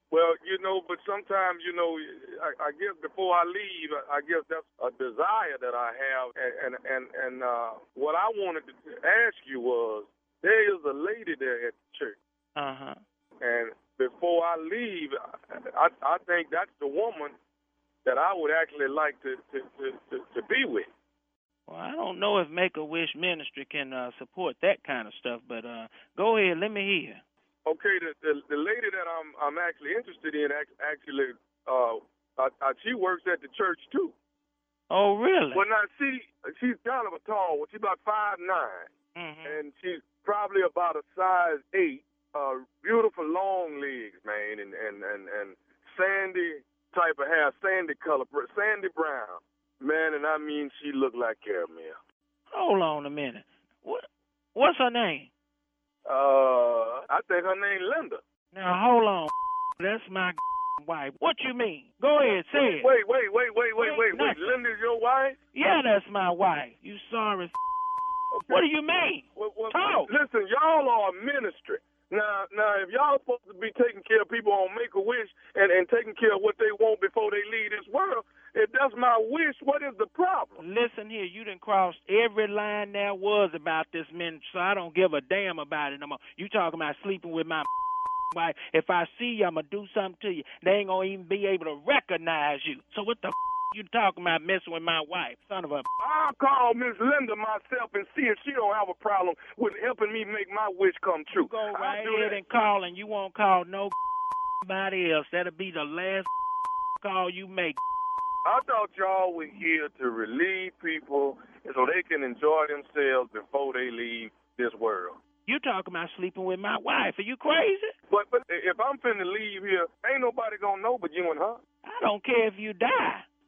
Well, you know, but sometimes, you know, I, I guess before I leave, I- I guess that's a desire that I have, and and and, and uh, what I wanted to ask you was, there is a lady there at the church, Uh huh. and before I leave, I I think that's the woman that I would actually like to to to, to, to be with. Well, I don't know if Make a Wish Ministry can uh, support that kind of stuff, but uh, go ahead. Let me hear. Okay, the the, the lady that I'm I'm actually interested in act- actually, uh, I, I, she works at the church too. Oh, really? Well, now she she's kind of a tall one. She's about five nine, hmm and she's probably about a size eight. Uh, beautiful long legs, man, and and and and sandy type of hair, sandy color, br- sandy brown, man. And I mean, she looked like caramel. Hold on a minute. What? What's her name? Uh, I think her name Linda. Now hold on. That's my wife. What you mean? Go ahead, say it. Wait, wait, wait, wait, wait, wait, wait. nothing. Linda's your wife? Yeah, that's my wife. You sorry. s- What do you mean? Well, well, Talk. Listen, y'all are a ministry. Now, now, if y'all supposed to be taking care of people on Make a Wish and and taking care of what they want before they leave this world, if that's my wish, what is the problem? Listen here, you done crossed every line there was about this ministry, so I don't give a damn about it no more. You talking about sleeping with my wife. If I see you, I'm going to do something to you. They ain't going to even be able to recognize you. So what the you talking about messing with my wife? Son of a I'll call Miss Linda myself and see if she don't have a problem with helping me make my wish come true. go I'll right do ahead that. and call, and you won't call nobody else. That'll be the last call you make. I thought y'all were here to relieve people so they can enjoy themselves before they leave this world. You talking about sleeping with my wife? Are you crazy? But but if I'm finna leave here, ain't nobody gonna know but you and her. I don't care if you die.